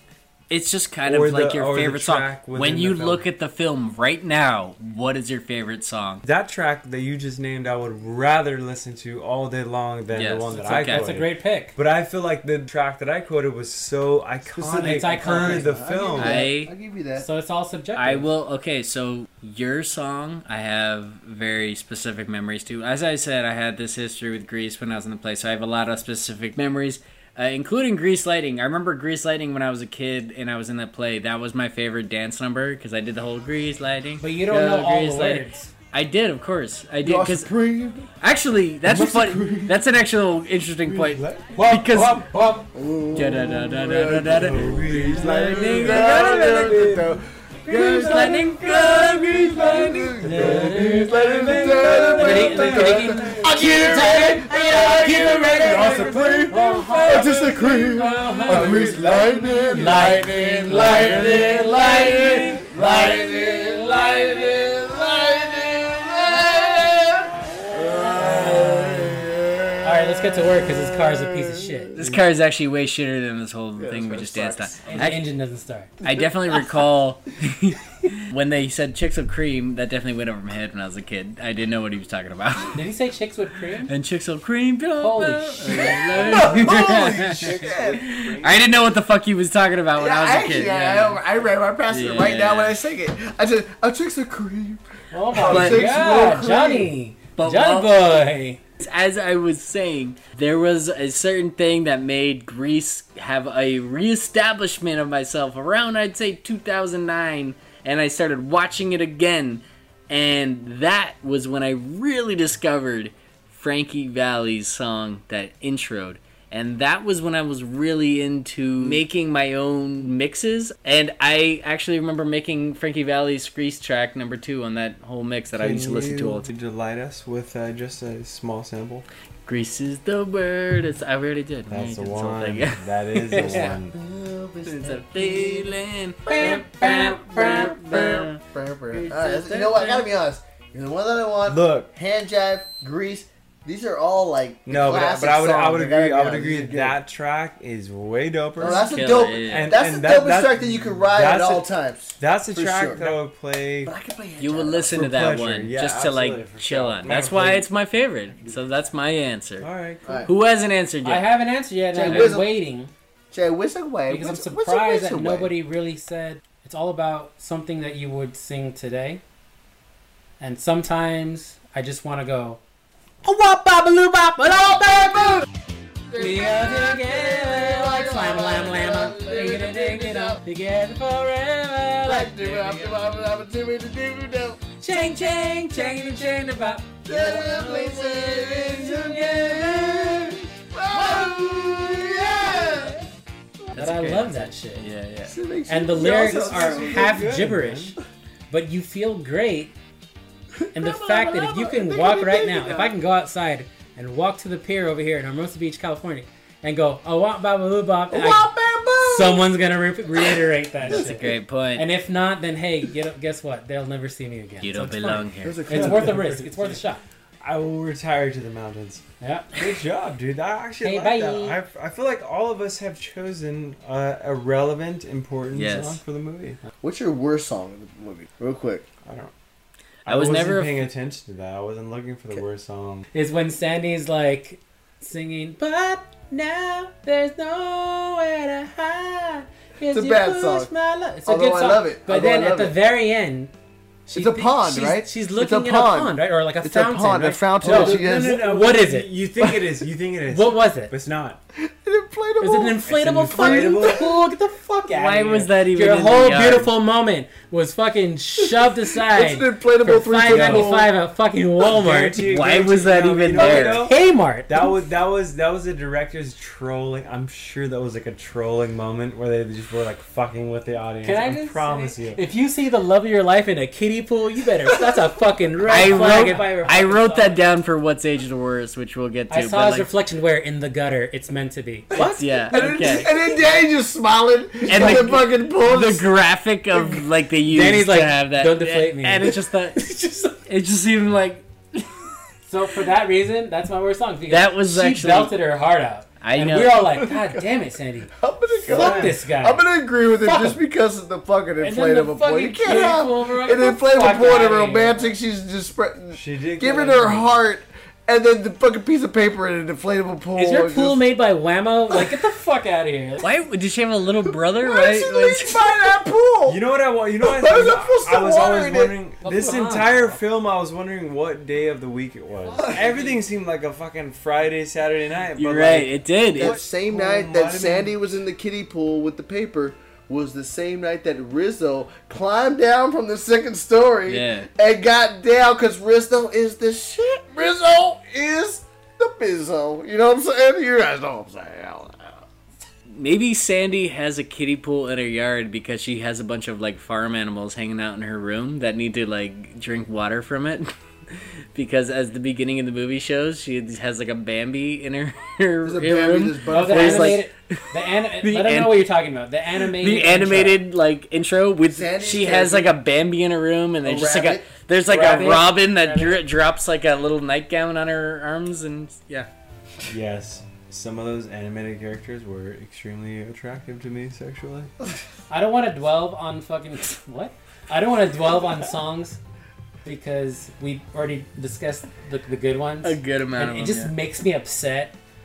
It's just kind Or of the- like your or the favorite song. track within When the you film. look at the film right now, what is your favorite song? That track that you just named, I would rather listen to all day long than Yes, the one that that's I okay. quoted. That's a great pick. But I feel like the track that I quoted was so iconic, It's iconic. for the I'll give you film. that. I- I'll give you that. So it's all subjective. I will. Okay, so your song, I have very specific memories too. As I said, I had this history with Grease when I was in the play, so I have a lot of specific memories, uh, including Grease Lighting. I remember Grease Lighting when I was a kid and I was in that play. That was my favorite dance number because I did the whole Grease Lighting. But you don't know all the words. I did, of course. I did You're because actually, that's a fun. That's an actual interesting point because. Da-da-da-da-da-da-da. Lightning, lightning, Grease lightning, grease lightning, grease lightning. I get it, I get it, I get it, I just a cream. A grease lightning, lightning, lightning, lightning, lightning, lightning, lightning. All right, let's get to work because this car is a piece of shit. This car is actually way shitter than this whole thing we just danced on. And I- the engine doesn't start. I definitely recall when they said chicks with cream. That definitely went over my head when I was a kid. I didn't know what he was talking about. Did he say chicks with cream? And chicks with cream. don't Holy know. shit. I didn't know what the fuck he was talking about when I was a actually, kid. I, yeah. I, I ran my past it right now when I Yeah. sing it. I said, "I took some cream." Oh my God, Johnny. Johnny boy. As I was saying, there was a certain thing that made Greece have a reestablishment of myself around, I'd say, 2009, and I started watching it again, and that was when I really discovered Frankie Valley's song that introed. And that was when I was really into making my own mixes. And I actually remember making Frankie Valley's Grease track number two on that whole mix that I used to listen to all the time. to delight us with uh, just a small sample. Grease is the word. It's, I already did. I already That's the did this whole one. thing. That is the Yeah. one. It's a feeling. Uh, you know what? I gotta be honest. You're the one that I want. Look, hand jive, grease. These are all like No, but, I- classic but I would I songs, would gotta agree be I would honest. agree These are good. that track is way doper. Oh, that's a dope. that's the dopest track that you could ride at that's a- all times. That's a for track sure. that I would play. But I could play You will listen to For that pleasure, one yeah, just to absolutely, like for chill sure. on. I'm That's gonna why play- it's my favorite. So that's my answer. All right, cool. Alright. Who hasn't answered I yet? haven't answered yet. Jay and Whistle- I'm waiting Jay Whistle Way. because I'm Whistle- Whistle surprised that Whistle Way. nobody really said it's all about something that you would sing today. And sometimes I just want to go. Oh, wop, bop, a loo, bop, a loo, bop, boo." We are together like slam, lam, lam. We're gonna dig it up together forever like dig it up. Chang, chang, chang, and chang, and bop. But That's I great. love that shit. Yeah, yeah. and the lyrics are half gibberish, but you feel great. And the fact that if you can walk right now, if I can go outside and walk to the pier over here in Hermosa Beach, California, and go, oh, wop, bop, boop, bop, and I- someone's going to re- reiterate that That's a shit. great point. And if not, then hey, get up, guess what? They'll never see me again. you So don't it's belong fine. here. It's worth a risk. It's worth a shot. I will retire to the mountains. Yeah. Good job, dude. I actually Hey, like bye. that. I, I feel like all of us have chosen uh, a relevant, important Yes. song for the movie. What's your worst song in the movie? Real quick. I don't. I was wasn't never a- paying attention to that. I wasn't looking for the worst song. Is when Sandy's like singing, but now there's nowhere to hide. It's a bad song. It's a Although good I song. love it. But Although then I at love the it. very end, she It's a thi- pond, she's- right? She's It's looking a at a pond. pond, right? Or like a It's a fountain. pond, a right? Oh, fountain No, that she no, has- no, no, What is it? You think it is. You think it is. What was it? But it's not. It was an inflatable fucking inflatable- pool. Get the fuck out Why was that even Your in the whole yard? beautiful moment was fucking shoved aside. It's an inflatable for three-foot $5.95 at fucking Walmart. Guaranteed- Why guaranteed- was that no, even you know what, there? though? Kmart. That was that was that was the director's trolling. I'm sure that was like a trolling moment where they just were like fucking with the audience. Can I, I just promise say, you. If you see the love of your life in a kiddie pool, you better. That's a fucking red I flag. wrote, if I ever. I fucking wrote saw that it. down for What's Age the Worst, which we'll get to. I but, saw his like, reflection where in the gutter it's meant to be. What? Yeah, And then, okay. and then Danny just smiling and the- the, fucking pulls. The graphic of like they used Danny's to like, have that. "Don't deflate me." And it's just that. It just seemed like so for that reason, that's my worst song. because That was she actually- belted her heart out. I and know. We're all like, God damn it, Sandy. I'm gonna go. Fuck this guy. I'm gonna agree with it Fuck just because of the fucking And then the inflatable boy. You fucking can't kiddie have pool, bro. an Fuck outta inflatable boy here. and romantic. She's just spreading, She did giving get her it. heart, and then the fucking piece of paper in an inflatable pool. Is your pool just, made by Whammo? Like, get the fuck out of here. why did she have a little brother? Why did she leave by that pool? You know what I want? You know what? Why was I, I supposed to I was water always it? wondering. What's This going on? entire film, I was wondering what day of the week it was. Everything seemed like a fucking Friday, Saturday night. But You're like, right. It did. that It, same Oh, night might that have Sandy was in the kiddie pool with the paper was the same night that Rizzo climbed down from the second story Yeah. and got down because Rizzo is the shit. Rizzo is the bizzo. You know what I'm saying? You guys know what I'm saying. I don't know. maybe Sandy has a kiddie pool in her yard because she has a bunch of like farm animals hanging out in her room that need to like drink water from it. because as the beginning of the movie shows, she has like a Bambi in her, her, There's her a Bambi room. that's Oh, the butterfly. There's, like- animated. the ani- The I don't an- know what you're talking about. The animated. The intro. animated like intro with Sandy's she has like character- a Bambi in her room and there's A just like rabbit. a there's like Rabbit. a robin that dri drops like a little nightgown on her arms and yeah Yes, some of those animated characters were extremely attractive to me sexually. I don't want to dwell on fucking what? I don't want to dwell on songs because we already discussed the, the good ones. A good amount And of it them, just yeah. makes me upset